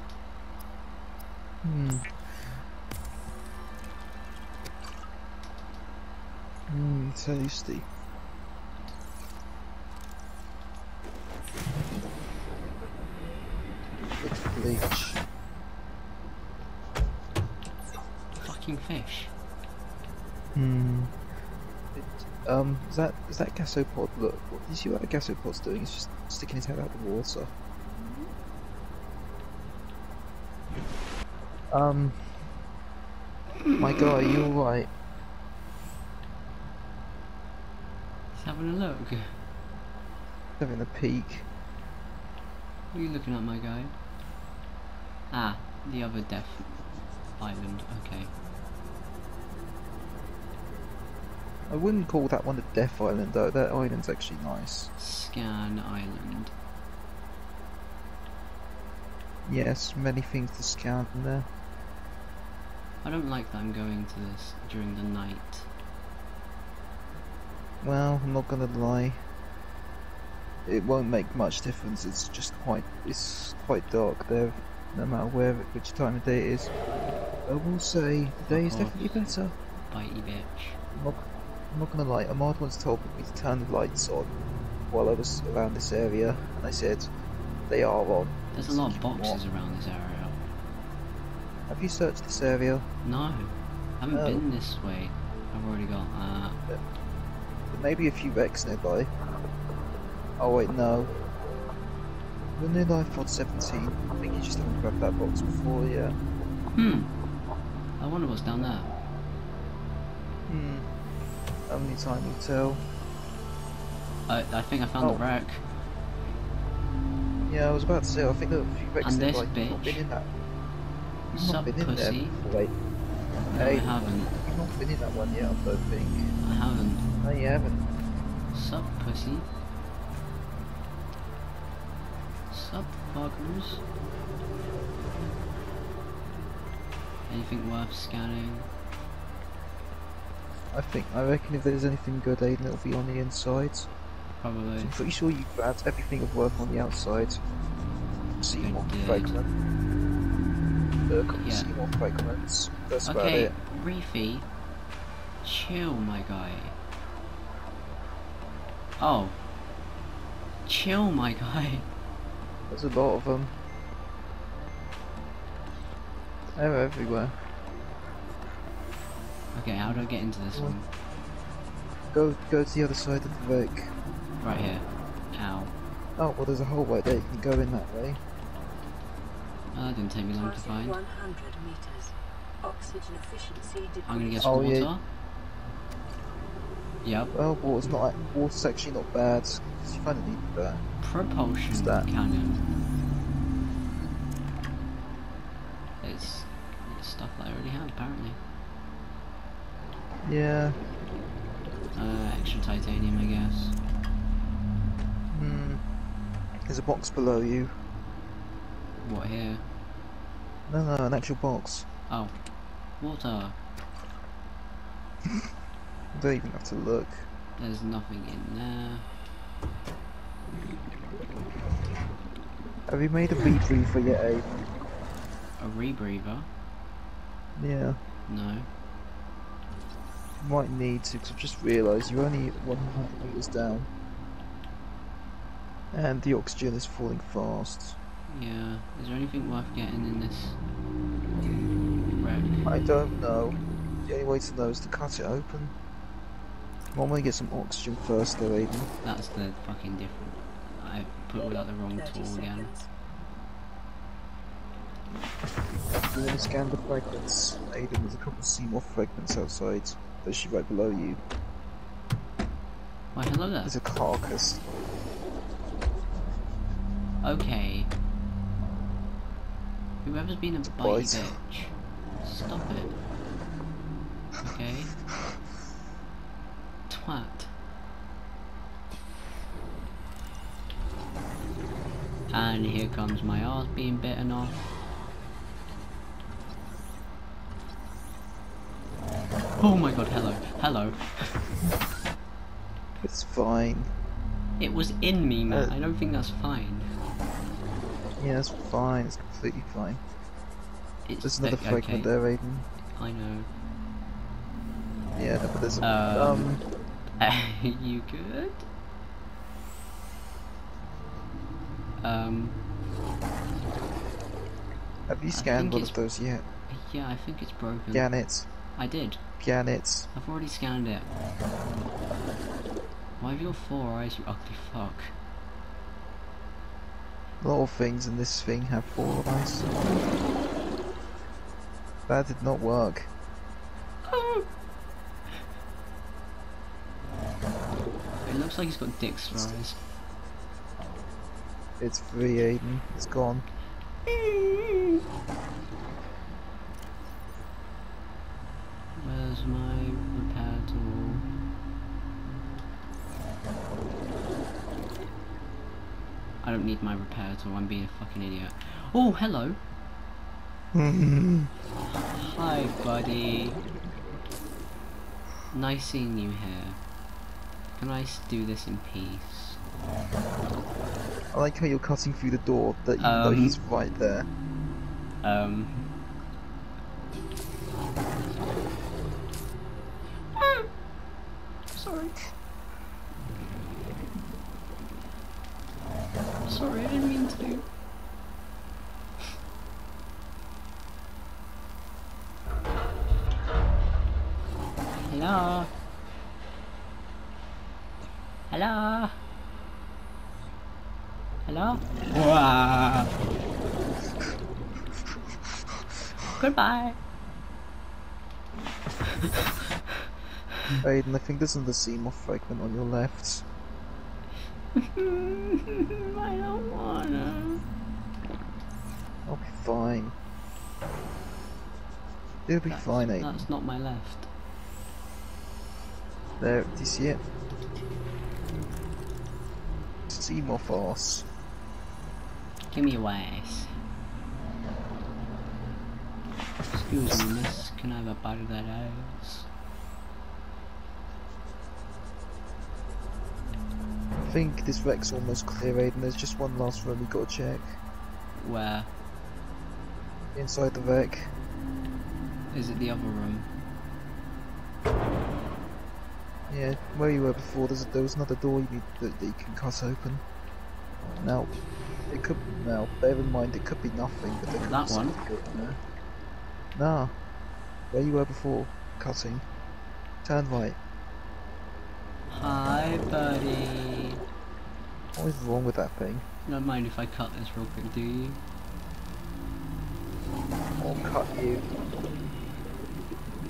Hmm. Mmm, tasty. It's bleach. Fucking fish. Hmm. It, um, is that is that gasopod? Look, what, you see what a gasopod's doing? It's just sticking his head out of the water. Um, my guy, you alright? He's having a look. Having a peek. What are you looking at, my guy? Ah, the other death island. Okay. I wouldn't call that one a death island though. That island's actually nice. Scan Island. Yes, many things to scan in there. I don't like that I'm going to this during the night. Well, I'm not gonna lie. It won't make much difference. It's just quite, it's quite dark there, no matter where, which time of day it is. I will say the day is definitely better. Bitey bitch. I'm not, I'm not gonna lie. Ahmad once told me to turn the lights on while I was around this area, and I said they are on. There's a lot of boxes around this area. Have you searched this area? No, I haven't Oh. been this way. I've already got that. There may be a few wrecks nearby. Oh wait, no. You're near life pod 17. I think you just haven't grabbed that box before, yeah. Hmm. I wonder what's down there. Hmm. Only time will tell. I I think I found Oh. the wreck. Yeah, I was about to say, I think there are a few wrecks And nearby. this not been bitch. You've not been in there before. Wait, No, Hey. I haven't. you've not been in that one yet, I don't think. I haven't. No, you haven't. Sup, pussy? Sup, fuckers? Anything worth scanning? I think, I reckon if there's anything good, Aiden, it'll be on the inside. Probably. I'm pretty sure you grabbed everything of worth on the outside. Seamoth did. fragment. Yeah. Seamoth fragments. That's about Okay, it. Reefy. Chill, my guy. Oh. Chill, my guy. There's a lot of them. They're everywhere. Okay, how do I get into this one? Go, go to the other side of the lake. Right here. Ow. Oh, well, there's a hole right there. You can go in that way. Oh, that didn't take me long to Passing find. 100 meters. Oxygen efficiency I'm gonna get some Oh, water. yeah. Yep. Well, water's not water's actually not bad. you kind of need that. Propulsion What's that? cannon. It's, it's stuff that I already have, apparently. Yeah. Uh, extra titanium, I guess. Hmm. There's a box below you. What here? No, no, an actual box. Oh. Water. Don't even have to look. There's nothing in there. Have you made a rebreather yet, Abe? A rebreather? Yeah. No. You might need to, because I've just realised you're only 100 metres down. And the oxygen is falling fast. Yeah. Is there anything worth getting in this wreck? I don't know. The only way to know is to cut it open. I want to get some oxygen first though, Aiden. That's the fucking different. I put out the wrong 30 tool again. seconds. You want to scan the fragments? Aiden, there's a couple of Seamoth fragments outside. There's she right below you. Why, hello there. There's a carcass. Okay. Whoever's been a bitey bite. bitch, stop it. Okay? Twat. And here comes my arse being bitten off. Oh my god, hello, hello. It's fine. It was in me, man. Uh, I don't think that's fine. Yeah, it's fine. It's completely fine. It's There's another okay, fragment there, Aiden. I know. Yeah, but there's a. Um, um you good? Um, have you scanned one of those yet? yeah, I think it's broken. Scan it. I did. Scan it. I've already scanned it. Why have you got four eyes, you ugly fuck? A lot of things in this thing have four eyes. That did not work. It looks like he's got dick's eyes. It's free, Aiden. It's gone. don't need my repair tool, I'm being a fucking idiot. Oh, hello! Hi, buddy. Nice seeing you here. Can I do this in peace? I like how you're cutting through the door that you know Um, he's right there. Um. Sorry, I didn't mean to. Hello? Hello? Hello? Wow. Goodbye. Aiden, I think there's another Seamoth fragment on your left. I don't wanna. I'll be fine. It'll be That's, fine, Aiden. that's not my left. There, do you see it? Seymour farce. Give me your ass. Excuse me, miss. Can I have a bite of that ass? I think this wreck's almost clear, Aiden. There's just one last room we gotta check. Where? Inside the wreck. Is it the other room? Yeah, where you were before, there's a, there was another door you need, that, that you can cut open. Now, it could now bear in mind it could be nothing, but there could That be one? good. Nah. Where you were before, cutting. Turn right. Hi, buddy. What is wrong with that thing? Don't mind if I cut this real quick, do you? I'll cut you.